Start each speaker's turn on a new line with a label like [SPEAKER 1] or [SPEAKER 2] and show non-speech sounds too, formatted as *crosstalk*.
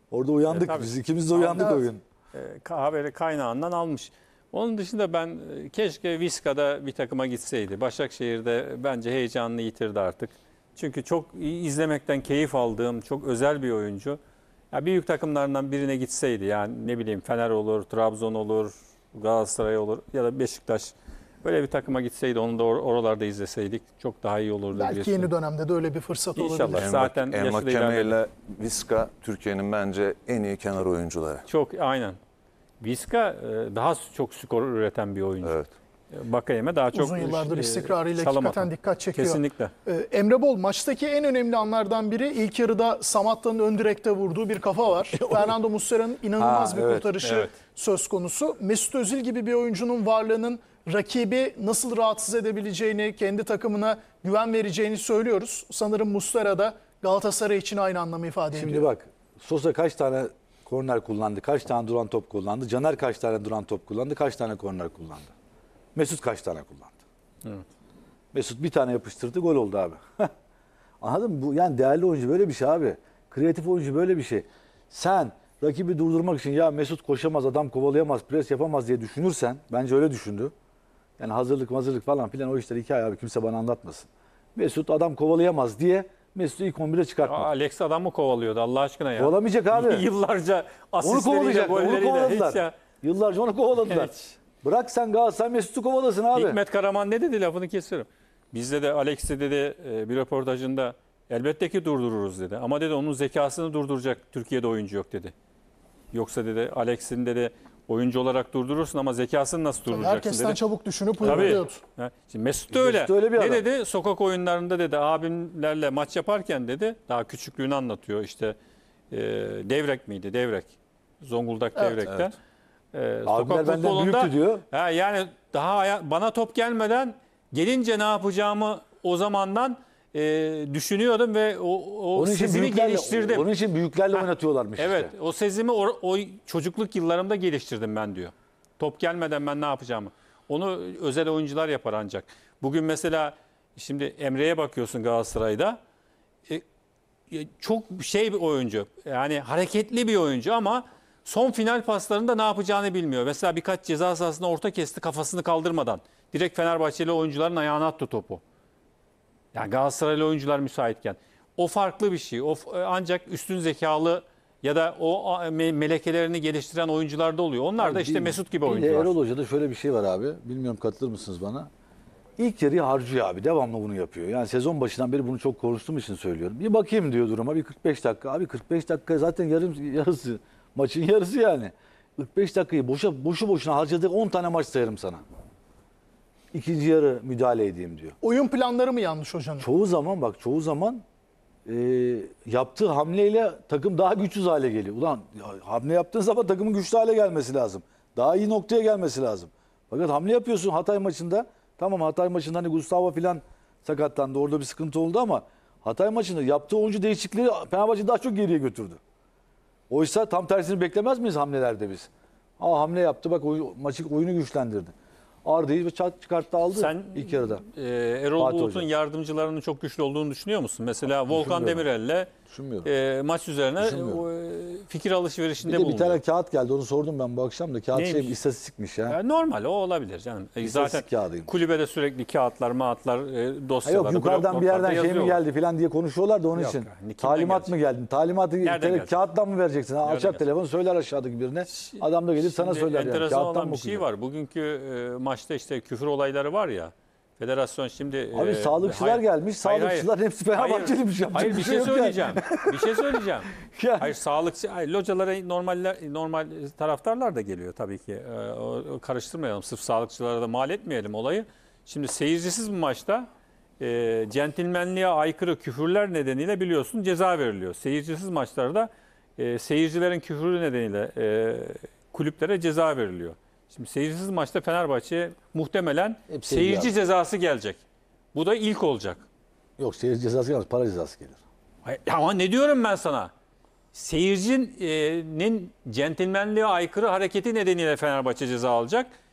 [SPEAKER 1] orada uyandık
[SPEAKER 2] E, tabii.
[SPEAKER 1] biz. ikimiz de uyandık o
[SPEAKER 3] Evet.
[SPEAKER 1] gün.
[SPEAKER 2] e, haberi kaynağından almış. Onun dışında ben e, keşke Viska'da bir takıma gitseydi. Başakşehir'de bence heyecanını yitirdi artık. Çünkü çok iyi izlemekten keyif aldığım çok özel bir oyuncu. Ya büyük takımlarından birine gitseydi yani ne bileyim Fener olur, Trabzon olur, Galatasaray olur ya da Beşiktaş. Böyle bir takıma gitseydi onu da or- oralarda izleseydik çok daha iyi olurdu.
[SPEAKER 3] Belki
[SPEAKER 2] diyorsun.
[SPEAKER 3] yeni dönemde de öyle bir fırsat
[SPEAKER 2] İnşallah.
[SPEAKER 3] olabilir.
[SPEAKER 2] Zaten
[SPEAKER 4] Zaten
[SPEAKER 2] ilerledi.
[SPEAKER 4] ile Viska Türkiye'nin bence en iyi kenar oyuncuları.
[SPEAKER 2] Çok aynen. Viska e, daha çok skor üreten bir oyuncu.
[SPEAKER 4] Evet.
[SPEAKER 2] Bakayeme daha çok
[SPEAKER 3] Uzun yıllardır
[SPEAKER 2] e,
[SPEAKER 3] istikrarıyla
[SPEAKER 2] çalım
[SPEAKER 3] hakikaten dikkat çekiyor.
[SPEAKER 2] Kesinlikle.
[SPEAKER 3] Ee, Emre Bol maçtaki en önemli anlardan biri ilk yarıda Samatta'nın ön direkte vurduğu bir kafa var. *laughs* Fernando Muslera'nın inanılmaz
[SPEAKER 1] Ha,
[SPEAKER 3] bir
[SPEAKER 1] evet,
[SPEAKER 3] kurtarışı
[SPEAKER 2] evet.
[SPEAKER 3] söz konusu. Mesut Özil gibi bir oyuncunun varlığının rakibi nasıl rahatsız edebileceğini, kendi takımına güven vereceğini söylüyoruz. Sanırım Muslera da Galatasaray için aynı anlamı ifade ediyor.
[SPEAKER 1] Şimdi bak Sosa kaç tane korner kullandı, kaç tane duran top kullandı, Caner kaç tane duran top kullandı, kaç tane korner kullandı. Mesut kaç tane kullandı. Mesut bir tane yapıştırdı gol oldu abi. *laughs* Anladın mı? Bu, yani değerli oyuncu böyle bir şey abi. Kreatif oyuncu böyle bir şey. Sen rakibi durdurmak için ya Mesut koşamaz, adam kovalayamaz, pres yapamaz diye düşünürsen, bence öyle düşündü. Yani hazırlık hazırlık falan filan o işler hikaye abi kimse bana anlatmasın. Mesut adam kovalayamaz diye Mesut'u ilk 11'e çıkartmadı.
[SPEAKER 2] Aa, Alex adam mı kovalıyordu Allah aşkına ya?
[SPEAKER 1] Kovalamayacak abi. *laughs*
[SPEAKER 2] Yıllarca
[SPEAKER 1] Onu
[SPEAKER 2] asistleriyle,
[SPEAKER 1] kovalayacak. Onu kovaladılar.
[SPEAKER 2] ya.
[SPEAKER 1] Yıllarca onu kovaladılar.
[SPEAKER 2] Hiç.
[SPEAKER 1] Bırak sen Galatasaray Mesut'u kovalasın abi.
[SPEAKER 2] Hikmet Karaman ne dedi lafını kesiyorum. Bizde de Alex'i dedi e, bir röportajında elbette ki durdururuz dedi. Ama dedi onun zekasını durduracak Türkiye'de oyuncu yok dedi. Yoksa dedi Alex'in dedi oyuncu olarak durdurursun ama zekasını nasıl durduracaksın
[SPEAKER 3] Herkesten
[SPEAKER 2] dedi.
[SPEAKER 3] çabuk düşünüp
[SPEAKER 2] Tabii.
[SPEAKER 3] uyguluyordu.
[SPEAKER 2] Ha, Şimdi Mesut da öyle.
[SPEAKER 1] Mesut öyle bir
[SPEAKER 2] ne
[SPEAKER 1] adam.
[SPEAKER 2] dedi? Sokak oyunlarında dedi abimlerle maç yaparken dedi daha küçüklüğünü anlatıyor işte e, devrek miydi? Devrek. Zonguldak
[SPEAKER 3] Evet.
[SPEAKER 2] devrekte. E,
[SPEAKER 1] Abiler benden
[SPEAKER 2] futbolunda-
[SPEAKER 1] büyüktü diyor.
[SPEAKER 2] Ha, yani daha aya- bana top gelmeden gelince ne yapacağımı o zamandan e, düşünüyordum ve o, o
[SPEAKER 1] Onun için
[SPEAKER 2] sezimi
[SPEAKER 1] büyüklerle,
[SPEAKER 2] geliştirdim.
[SPEAKER 1] onun için büyüklerle oynatıyorlarmış
[SPEAKER 2] Evet,
[SPEAKER 1] işte.
[SPEAKER 2] o sezimi o, o çocukluk yıllarımda geliştirdim ben diyor. Top gelmeden ben ne yapacağımı. Onu özel oyuncular yapar ancak. Bugün mesela şimdi Emre'ye bakıyorsun Galatasaray'da. E, e, çok şey bir oyuncu. Yani hareketli bir oyuncu ama son final paslarında ne yapacağını bilmiyor. Mesela birkaç ceza sahasında orta kesti kafasını kaldırmadan. Direkt Fenerbahçeli oyuncuların ayağına attı topu. Yani Galatasaraylı oyuncular müsaitken. O farklı bir şey. O ancak üstün zekalı ya da o me- melekelerini geliştiren oyuncularda oluyor. Onlar da işte
[SPEAKER 1] Bir-
[SPEAKER 2] Mesut gibi
[SPEAKER 1] bir
[SPEAKER 2] oyuncular.
[SPEAKER 1] Erol Hoca'da şöyle bir şey var abi. Bilmiyorum katılır mısınız bana? İlk yarıyı harcıyor abi. Devamlı bunu yapıyor. Yani sezon başından beri bunu çok konuştuğum için söylüyorum. Bir bakayım diyor duruma. Bir 45 dakika. Abi 45 dakika zaten yarım yarısı. Maçın yarısı yani. 45 dakikayı boşa boşu boşuna harcadık 10 tane maç sayarım sana. İkinci yarı müdahale edeyim diyor.
[SPEAKER 3] Oyun planları mı yanlış hocanın?
[SPEAKER 1] Çoğu zaman bak çoğu zaman e, yaptığı hamleyle takım daha güçsüz hale geliyor. Ulan hamle yaptığın zaman takımın güçlü hale gelmesi lazım. Daha iyi noktaya gelmesi lazım. Fakat hamle yapıyorsun Hatay maçında. Tamam Hatay maçında hani Gustavo falan sakatlandı. Orada bir sıkıntı oldu ama Hatay maçında yaptığı oyuncu değişikliği Fenerbahçe daha çok geriye götürdü. Oysa tam tersini beklemez miyiz hamlelerde biz? Aa hamle yaptı bak oyun, maçı oyunu güçlendirdi. Arda'yı çat çıkarttı aldı
[SPEAKER 2] Sen
[SPEAKER 1] ilk yarıda.
[SPEAKER 2] e, Erol
[SPEAKER 1] Fatih
[SPEAKER 2] Bulut'un yardımcılarının çok güçlü olduğunu düşünüyor musun? Mesela Volkan. Demirel'le
[SPEAKER 1] Düşünmüyorum.
[SPEAKER 2] e, maç üzerine o, e, fikir alışverişinde
[SPEAKER 1] Bir de bir tane kağıt geldi onu sordum ben bu akşam da kağıt
[SPEAKER 2] Neymiş?
[SPEAKER 1] şey istatistikmiş ya.
[SPEAKER 2] Ya normal o olabilir canım. E,
[SPEAKER 1] İstatistik
[SPEAKER 2] zaten
[SPEAKER 1] kağıdıyım.
[SPEAKER 2] kulübede sürekli kağıtlar, maatlar, e,
[SPEAKER 1] Ha
[SPEAKER 2] dosyalar.
[SPEAKER 1] yok yukarıdan bir yerden şey mi geldi falan diye konuşuyorlar da onun
[SPEAKER 2] Yok
[SPEAKER 1] için.
[SPEAKER 2] ya, kimden
[SPEAKER 1] Talimat mı geldi? Talimatı
[SPEAKER 2] Nereden
[SPEAKER 1] tele-
[SPEAKER 2] gelecek?
[SPEAKER 1] kağıttan mı vereceksin? Ha, Açar
[SPEAKER 2] gelecek?
[SPEAKER 1] telefonu söyler aşağıdaki birine. Adam da gelir sana söyler yani.
[SPEAKER 2] Enteresan
[SPEAKER 1] Kağıttan
[SPEAKER 2] olan
[SPEAKER 1] mı
[SPEAKER 2] bir şey var. Bugünkü e, maçta işte küfür olayları var ya. Federasyon şimdi...
[SPEAKER 1] Abi
[SPEAKER 2] e,
[SPEAKER 1] sağlıkçılar
[SPEAKER 2] hayır-
[SPEAKER 1] gelmiş.
[SPEAKER 2] hayır, hayır.
[SPEAKER 1] Sağlıkçılar hepsi Fenerbahçeliymiş. Yapacak
[SPEAKER 2] Hayır bir şey
[SPEAKER 1] yani.
[SPEAKER 2] söyleyeceğim. bir şey söyleyeceğim. *laughs*
[SPEAKER 1] Yani.
[SPEAKER 2] Hayır sağlıkçı, hayır, localara normaller, normal taraftarlar da geliyor tabii ki. Ee, o, o karıştırmayalım. Sırf sağlıkçılara da mal etmeyelim olayı. Şimdi seyircisiz bir maçta e, centilmenliğe aykırı küfürler nedeniyle biliyorsun ceza veriliyor. Seyircisiz maçlarda e, seyircilerin küfürü nedeniyle e, kulüplere ceza veriliyor. Şimdi seyircisiz maçta Fenerbahçe muhtemelen
[SPEAKER 1] Hep seyirci
[SPEAKER 2] seyirci cezası gelecek. Bu da ilk olacak.
[SPEAKER 1] Yok seyirci cezası gelmez. Para cezası gelir.
[SPEAKER 2] Hayır, Ama ne diyorum ben sana? seyircinin centilmenliğe aykırı hareketi nedeniyle Fenerbahçe ceza alacak.